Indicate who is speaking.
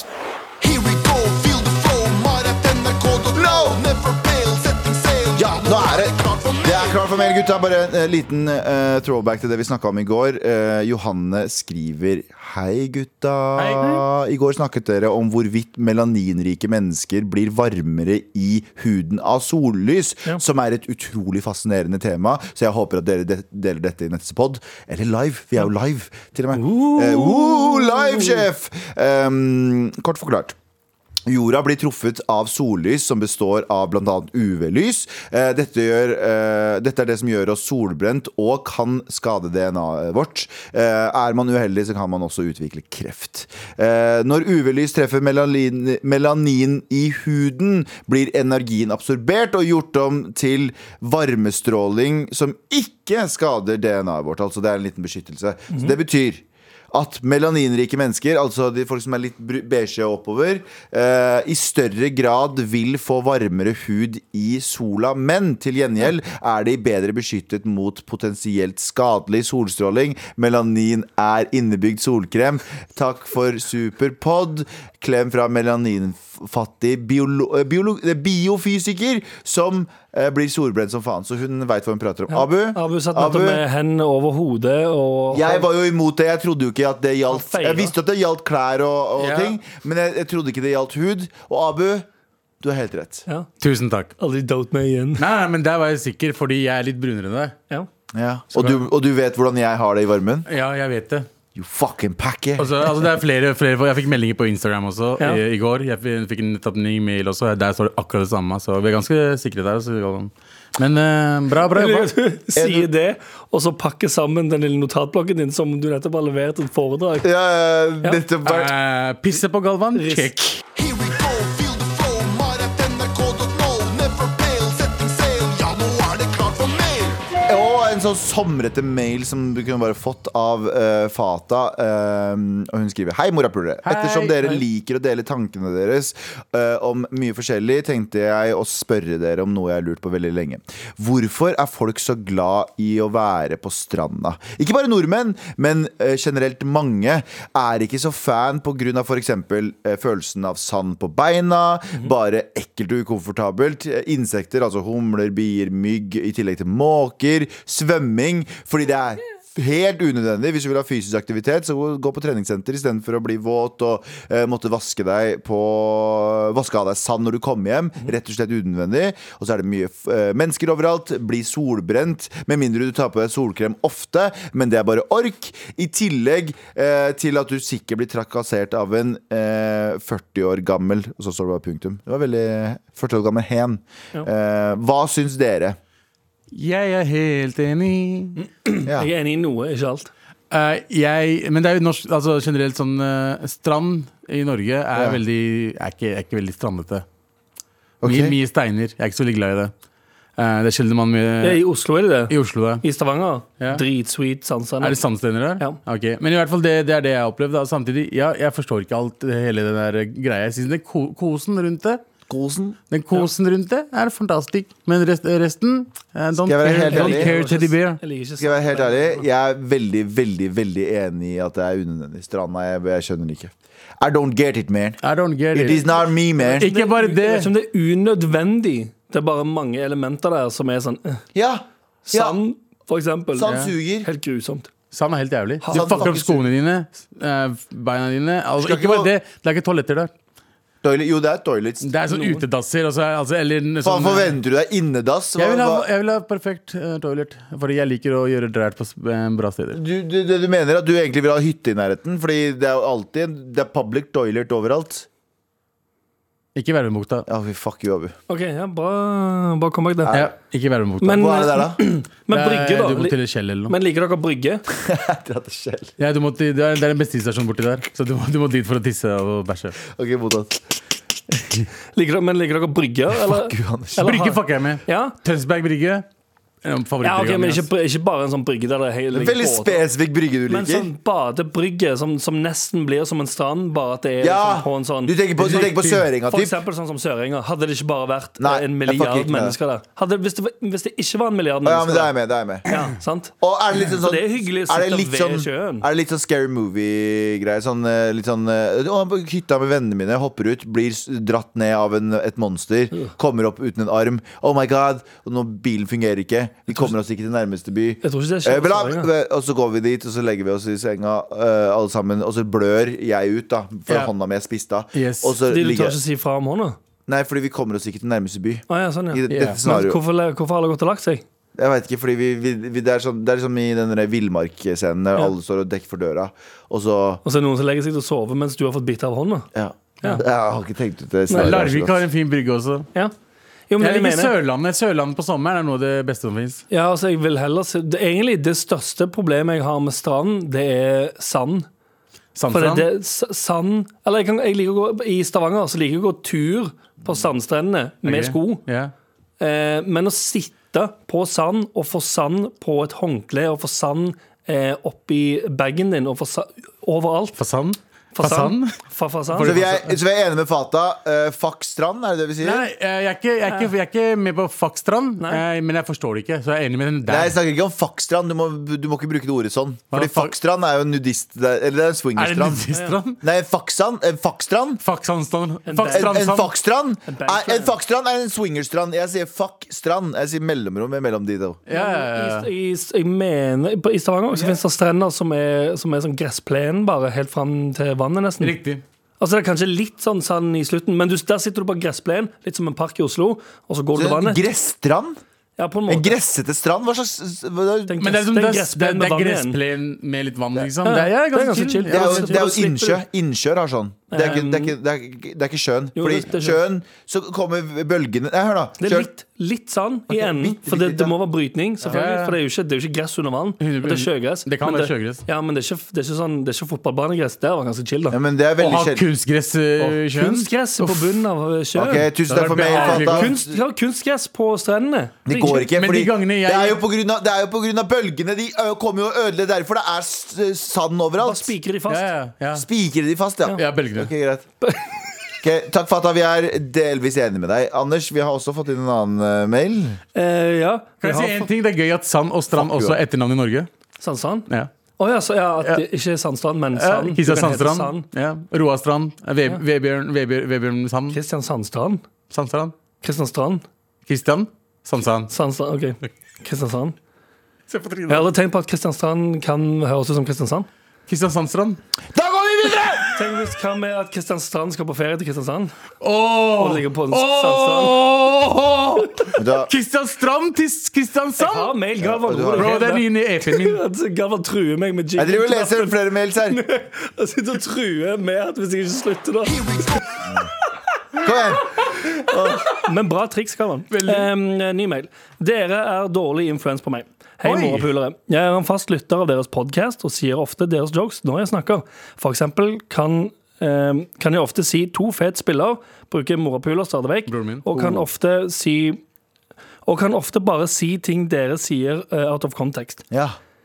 Speaker 1: Here we go, feel the flow, mar.nrk.no. Never fail, setting sail.
Speaker 2: Ja, nå er det Det er klart for mer, gutta. Bare en eh, liten eh, throwback til det vi snakka om i går. Eh, Johanne skriver Hei, gutta. I går snakket dere om hvorvidt melaninrike mennesker blir varmere i huden av sollys, som er et utrolig fascinerende tema. Så jeg håper at dere de deler dette i neste pod. Eller live. Vi er jo live, til og med. Eh, woo, live, sjef! Um, kort forklart. Jorda blir truffet av sollys som består av bl.a. UV-lys. Eh, Dette, gjør, eh, dette er det som gjør oss solbrent og kan skade DNA-et vårt. Eh, Er man uheldig, så kan man også utvikle kreft. Eh, Når UV-lys treffer melanin, melanin i huden, blir energien absorbert og gjort om til varmestråling som ikke skader DNA-et vårt. Altså det er en liten beskyttelse. Så det betyr at melaninrike mennesker, altså de folk som er litt bru- beige og oppover, eh, i større grad vil få varmere hud i sola. Men til gjengjeld er de bedre beskyttet mot potensielt skadelig solstråling. Melanin er innebygd solkrem. Takk for superpod. Klem fra melaninfattig biolo eh, biolo eh, biofysiker som eh, blir solbrent som faen. Så hun veit hva hun prater om. Abu?
Speaker 3: Abu satt nettopp med hendene over hodet og
Speaker 2: Jeg var jo imot det. Jeg trodde jo ikke at det gjaldt
Speaker 3: Han feilet.
Speaker 2: Jeg visste at det gjaldt klær og, og
Speaker 4: Ja.
Speaker 2: ting, men jeg, jeg trodde ikke det gjaldt hud. Og Abu, du har helt rett.
Speaker 3: ja.
Speaker 4: Tusen takk.
Speaker 3: Aldri dote meg igjen.
Speaker 4: Nei, nei, men der var jeg sikker, fordi jeg er litt brunere enn deg.
Speaker 3: Ja.
Speaker 2: Ja. Og, du, og du vet hvordan jeg har det i varmen?
Speaker 4: Ja, jeg vet det.
Speaker 2: You fucking packer!
Speaker 4: Altså, altså det er flere, flere Jeg fikk meldinger på Instagram også
Speaker 3: Ja.
Speaker 4: i, i går. Jeg fikk- fikk nettopp ny mail også. Der står det akkurat det samme. Så vi er ganske sikre der. Så, men eh, bra, bra jobba.
Speaker 3: Sier det, og så pakker sammen den lille notatblokken din som du nettopp har levert et foredrag.
Speaker 2: Ja, ja, nettopp vært
Speaker 4: Eh, pisse på Galvan? Check.
Speaker 1: Here we go, feel the flow, mar.nrk.no. Never fail, setting sail. Ja, nå er det klart for mer.
Speaker 2: Og en sånn somrete mail som du kunne bare fått av eh, Fata. eh, og hun skriver Hei, morapulere. Ettersom dere liker å dele tankene deres eh, om mye forskjellig, tenkte jeg å spørre dere om noe jeg har lurt på veldig lenge. Hvorfor er folk så glad i å være på stranda? Ikke bare nordmenn, men eh, generelt mange er ikke så fan pga. f.eks. Uh, følelsen av sand på beina, bare ekkelt og ukomfortabelt, eh, insekter, altså humler, bier, mygg, i tillegg til måker, svømming, fordi det er Helt unødvendig. Hvis du vil ha fysisk aktivitet, så gå på treningssenter istedenfor å bli våt og eh, måtte vaske deg på Vaske av deg sand når du kommer hjem. Rett og slett unødvendig. Og så er det mye f eh, mennesker overalt. Bli solbrent. Med mindre du tar på deg solkrem ofte, men det er bare ork. I tillegg eh, til at du sikkert blir trakassert av en eh, 40 år gammel Og så står det bare punktum. Det var veldig 40 år gammel hen. Eh, hva syns dere?
Speaker 4: Jeg er helt enig.
Speaker 2: Ja.
Speaker 3: Jeg er enig i noe, ikke alt.
Speaker 4: Mm, Eh, jeg, men det er jo norsk, altså generelt sånn eh, Strand i Norge er,
Speaker 2: Ja.
Speaker 4: veldig, er, ikke, er ikke veldig strandete.
Speaker 2: Ok.
Speaker 4: Mye, mye steiner. Jeg er ikke så veldig glad i det. Eh, det er sjelden man
Speaker 3: Ja,
Speaker 4: med,
Speaker 3: I Oslo er det det.
Speaker 4: i Oslo. Det.
Speaker 3: I Stavanger.
Speaker 4: Ja.
Speaker 3: Dritsweet
Speaker 4: Er
Speaker 3: Sandsand.
Speaker 4: det sandsteiner der?
Speaker 3: Ja.
Speaker 4: Ok, Men i hvert fall det, det er det jeg har opplevd. da. Samtidig, ja, jeg forstår ikke alt hele den der greia. Jeg synes det ko kosen rundt det
Speaker 2: Kosen.
Speaker 4: Den kosen rundt det er fantastisk. Men rest, resten eh,
Speaker 2: Skal
Speaker 4: Don't
Speaker 2: jeg være
Speaker 4: care,
Speaker 2: helt
Speaker 4: don't
Speaker 2: ærlig?
Speaker 4: care teddy bear.
Speaker 3: Jeg liker ikke
Speaker 2: Skal jeg være helt ærlig, jeg er veldig, veldig veldig enig i at det er unødvendig. Stranda, jeg, jeg skjønner det ikke. I don't get it, man.
Speaker 4: I don't get
Speaker 2: It is
Speaker 4: it.
Speaker 2: not me, man.
Speaker 4: Ikke bare
Speaker 3: Jeg vet ikke
Speaker 4: det.
Speaker 3: om det er unødvendig. Det er bare mange elementer der som er sånn eh,
Speaker 2: Ja, ja.
Speaker 3: Sand, for eksempel.
Speaker 2: Sand
Speaker 3: Ja.
Speaker 2: suger.
Speaker 3: Helt grusomt.
Speaker 4: Sand er helt jævlig. Du
Speaker 2: Sand fucker
Speaker 4: fucker opp skoene dine, eh, beina dine. Altså,
Speaker 2: Skal
Speaker 4: ikke
Speaker 2: ikke
Speaker 4: bare
Speaker 2: gå-
Speaker 4: det, det er ikke toaletter der.
Speaker 2: Toilet, jo, det er toilets.
Speaker 4: Det er sånn utedasser. Altså, altså, eller en
Speaker 2: Hva
Speaker 4: sånn,
Speaker 2: forventer du deg? Innedass? Hva-
Speaker 4: jeg vil, ha,
Speaker 2: hva-
Speaker 4: jeg vil ha perfekt eh, toilet, fordi jeg liker å gjøre drært på s- eh, bra steder.
Speaker 2: Du, du, du, du mener at du egentlig vil ha hytte i nærheten? Fordi det er jo alltid en- Det er public toilet overalt.
Speaker 4: Ikke Værøybukta.
Speaker 2: Ja, vi fuck you, Abu.
Speaker 3: OK, ja, bra, bra comeback, det.
Speaker 4: Ja, ikke Værøybukta.
Speaker 3: Men,
Speaker 2: Hva er det der, da?
Speaker 3: men
Speaker 4: Det er-
Speaker 3: Brygge, da.
Speaker 4: Du må
Speaker 3: li-
Speaker 4: til et Kjell eller noe.
Speaker 3: Men liker dere Brygge?
Speaker 2: Dratt til Kjell.
Speaker 4: Ja, du må til, det, er, det er en bensinstasjon borti der, så du må, du må dit for å tisse og bæsje.
Speaker 2: Ok, mottatt.
Speaker 3: Liker dere, men liker dere Brygge, eller?
Speaker 2: Gud, Anders.
Speaker 3: Eller
Speaker 4: Brygge
Speaker 3: har-
Speaker 4: fucker jeg med.
Speaker 3: Ja?
Speaker 4: Tønsberg Brygge. Ja,
Speaker 3: ja, ok, men ikke, ikke bare en sånn brygge der det er hele
Speaker 2: Veldig spesifikk brygge du
Speaker 3: Men
Speaker 2: liker.
Speaker 3: sånn badebrygge som, som nesten blir som en strand, bare at det er
Speaker 2: Ja!
Speaker 3: liksom på en sånn
Speaker 2: Du tenker på, du tenker på Søringa,
Speaker 3: For
Speaker 2: typ?
Speaker 3: eksempel sånn som Søringa. Hadde det ikke bare vært eh,
Speaker 2: Nei,
Speaker 3: en
Speaker 2: jeg fucker ikke
Speaker 3: milliard
Speaker 2: med
Speaker 3: mennesker der? Hadde, hvis, det, var- hvis det ikke var en milliard
Speaker 2: Å, Ja, men
Speaker 3: mennesker
Speaker 2: det er jeg
Speaker 3: der
Speaker 2: med. Det er jeg med.
Speaker 3: ja, sant?
Speaker 2: Og er det litt sånn,
Speaker 3: Så det er hyggelig å
Speaker 2: er det
Speaker 3: sitte
Speaker 2: litt
Speaker 3: ved
Speaker 2: sånn,
Speaker 3: sjøen.
Speaker 2: Er det litt sånn scary movie-greie? Sånn, eh, litt sånn eh, å, jeg er på Hytta med vennene mine, hopper ut, blir s- dratt ned av en, et monster. Kommer opp uten en arm. Oh my god! Og nå bilen fungerer ikke. Vi kommer oss ikke til nærmeste by.
Speaker 3: Jeg tror ikke det skjer
Speaker 2: Eh, bla,
Speaker 3: på Søringa.
Speaker 2: bla, Og så går vi dit, og så legger vi oss i senga eh, alle sammen. Og så blør jeg ut, da. For
Speaker 4: Ja.
Speaker 2: hånda mi er spist av.
Speaker 4: Yes.
Speaker 2: Og
Speaker 3: Fordi
Speaker 2: så
Speaker 3: du tør
Speaker 2: ligger
Speaker 3: ikke
Speaker 2: jeg
Speaker 3: si fra om hånda?
Speaker 2: Nei, fordi vi kommer oss ikke til nærmeste by.
Speaker 3: Å ja, sånn,
Speaker 2: I
Speaker 3: ja.
Speaker 2: det-
Speaker 4: Ja.
Speaker 2: dette
Speaker 3: Men
Speaker 2: scenarioet.
Speaker 3: hvorfor, hvorfor har det gått og lagt seg?
Speaker 2: Jeg vet ikke, fordi vi, vi, vi, det, er sånn, det er som i den der villmarkscenen der
Speaker 3: Ja.
Speaker 2: alle står og dekker for døra, og så
Speaker 3: Og så er det noen som legger seg til å sove mens du har fått bite av hånda?
Speaker 2: Ja.
Speaker 3: Ja.
Speaker 2: Jeg har ikke tenkt ut det.
Speaker 4: Nei,
Speaker 2: scenarioet her så
Speaker 4: Larvik
Speaker 2: godt.
Speaker 4: har en fin brygge også.
Speaker 3: Ja. Jo, men
Speaker 4: Jeg
Speaker 3: det
Speaker 4: liker
Speaker 3: mener jeg.
Speaker 4: Sørlandet. Sørlandet på sommeren er noe av det beste som fins.
Speaker 3: Ja, altså jeg vil heller se det, Egentlig det største problemet jeg har med strand, det er sand. For det,
Speaker 4: Sandstrand.
Speaker 3: det, s- sand Eller jeg, kan, jeg liker å gå I Stavanger så liker jeg å gå tur på sandstrendene med
Speaker 4: Ok.
Speaker 3: sko.
Speaker 4: Ja.
Speaker 3: Eh, men å sitte på sand og få sand på et håndkle og få sand eh, oppi bagen din og få sand overalt
Speaker 4: Fasand.
Speaker 3: Fa-
Speaker 4: Fasand?
Speaker 3: Fa- fa- sand.
Speaker 2: Så vi, er, så vi er enige med Fata. Uh, fuck strand, er det det vi sier?
Speaker 4: Nei, nei, jeg er, ikke, jeg, er ikke, jeg er ikke med på Fakkstrand,
Speaker 3: Nei.
Speaker 4: eh, men jeg forstår det ikke. Så jeg er enig med den
Speaker 2: Nei, jeg
Speaker 4: der.
Speaker 2: snakker ikke om fakkstrand. Du, må- du må ikke bruke det ordet sånn. Fordi
Speaker 4: fuck-
Speaker 2: fakkstrand er jo nudist... det er- Eller det er en
Speaker 4: Er det
Speaker 2: swingerstrand.
Speaker 4: nudiststrand?
Speaker 2: Nei, fakkstrand En fakkstrand?
Speaker 4: Fakksandstrand.
Speaker 2: En, en
Speaker 4: Fakkstrandsand.
Speaker 2: fakkstrand
Speaker 3: bankstrand,
Speaker 2: er, en fakkstrand er en swingerstrand. Jeg sier fuckstrand. Jeg sier mellomrommet mellom de to.
Speaker 4: Ja, ja, ja.
Speaker 3: I, i, jeg mener, på- I Stavanger også finnes det strender som er, som er sånn gressplen bare helt fram til vannet, nesten.
Speaker 4: Riktig.
Speaker 3: Altså Det er kanskje litt sånn sand i slutten, men du, der sitter du på gressplenen, litt som en park i Oslo, og så går du til
Speaker 2: En
Speaker 3: vannet.
Speaker 2: Gresstrand?
Speaker 3: Ja, på en
Speaker 2: En
Speaker 3: måte.
Speaker 2: gressete strand? Hva slags hva-
Speaker 4: Men det er, som,
Speaker 3: en
Speaker 4: det, er, det, er,
Speaker 3: gressplen
Speaker 4: det
Speaker 3: med
Speaker 4: er
Speaker 3: vann igjen.
Speaker 4: gressplen med litt vann, liksom.
Speaker 3: Ja,
Speaker 4: Det er, ja, altså,
Speaker 3: det er ganske chill.
Speaker 2: Det er
Speaker 3: Ja,
Speaker 2: jo, det er jo
Speaker 3: slipper-
Speaker 2: innsjø. Innsjøer har sånn. Det er ikke, det er ikke, det er ikke, det er ikke sjøen.
Speaker 3: Jo, det- det
Speaker 2: Fordi
Speaker 3: er
Speaker 2: sjøen, så kommer bølgene Nei, hør, da.
Speaker 3: Det er
Speaker 2: Sjøen-
Speaker 3: litt, litt sand i
Speaker 2: Ok,
Speaker 3: enden,
Speaker 2: bitte
Speaker 3: for det,
Speaker 2: litt,
Speaker 3: det
Speaker 2: ja.
Speaker 3: må være brytning.
Speaker 4: Ja, ja,
Speaker 3: selvfølgelig
Speaker 4: ja.
Speaker 3: For det er jo ikke, det er jo ikke gress under vann.
Speaker 4: Hundre
Speaker 3: Det er
Speaker 4: prosent.
Speaker 3: sjøgress.
Speaker 4: Det kan
Speaker 3: Men
Speaker 4: være sjøgress.
Speaker 3: Ja, men det er ikke, det er ikke, sånn, det er ikke fotballbanegress. Det var ganske chill, da.
Speaker 2: ja, men det er
Speaker 4: Å
Speaker 2: veldig
Speaker 4: ha
Speaker 2: sjelden.
Speaker 4: kunstgress eh, i sjøen.
Speaker 3: Kunstgress på bunnen av eh, sjøen.
Speaker 2: Ok, tusen
Speaker 4: Det
Speaker 2: takk
Speaker 4: har
Speaker 2: for
Speaker 4: vært
Speaker 2: meg,
Speaker 4: behagelig.
Speaker 2: Fata.
Speaker 3: Kunst, ja, kunstgress på strendene.
Speaker 2: Det går ikke,
Speaker 4: Men de
Speaker 2: fordi
Speaker 4: gangene jeg-
Speaker 2: det er jo på grunn av, det er jo på grunn av bølgene. De ø, kommer jo og ødelegger derfor. Det er s- sand
Speaker 3: Bare
Speaker 2: overalt.
Speaker 3: spiker de
Speaker 4: Ja,
Speaker 3: fast.
Speaker 4: ja, ja.
Speaker 2: Spikrer de fast, ja.
Speaker 4: Ja, bølgene.
Speaker 2: Ok, greit. Ok, takk, Fata. Vi er delvis enige med deg. Anders, vi har også fått inn en annen eh, mail.
Speaker 3: Eh, ja.
Speaker 4: Kan
Speaker 3: Ja,
Speaker 4: jeg si en ting? Det er gøy at sand og strand
Speaker 2: Fuck you,
Speaker 4: også er etternavn i Norge.
Speaker 3: Sandstrand?
Speaker 4: Ja. Eh,
Speaker 3: Å ja, så, ja, at det ikke er sandstrand, men sand. Du
Speaker 4: Kisa
Speaker 3: kan hete
Speaker 4: Sandstrand.
Speaker 3: Sand.
Speaker 4: Ja. Roastrand. Ve- Vebjørn Vebjørn- Vebjørn Sand.
Speaker 3: Kristian Sandstrand?
Speaker 4: Sandstrand.
Speaker 3: Kristianstrand?
Speaker 4: Kristian. Sandstrand.
Speaker 3: Sandstrand, ok. Kristiansand.
Speaker 4: Se på
Speaker 3: Jeg har
Speaker 4: trynet.
Speaker 3: aldri tenkt på at Kristiansand kan høres ut som Kristiansand.
Speaker 4: Kristian Sandstrand.
Speaker 2: Da går vi videre!
Speaker 3: Tenk hvis hva med at Kristiansand skal på ferie til Kristiansand?
Speaker 4: Åh!
Speaker 3: Og ligger på en
Speaker 4: Åh!
Speaker 2: Da,
Speaker 4: Kristian Strand til
Speaker 3: Jeg har
Speaker 4: Kristiansand!
Speaker 3: mail, Galvan.
Speaker 2: Ja, du har-
Speaker 4: Bro, det er nye i EP-en min.
Speaker 3: Galvan truer meg med
Speaker 2: jeg driver og leser flere mails her.
Speaker 3: Jeg sitter og truer med at hvis jeg ikke slutter, da.
Speaker 2: Kom igjen.
Speaker 3: Men bra triks, Galvan.
Speaker 4: Veldig.
Speaker 3: Em, ny mail. Dere er dårlig influens på meg. Hei,
Speaker 4: Oi.
Speaker 3: morapulere. Jeg er en fast lytter av deres podkast og sier ofte deres jokes når jeg snakker. For eksempel kan, em, kan jeg ofte si to fet spiller, bruke morapuler stadig
Speaker 4: Broren min.
Speaker 3: vekk,
Speaker 4: Oh.
Speaker 3: og kan ofte si og kan ofte bare si ting dere sier eh, out of context.
Speaker 2: Ja.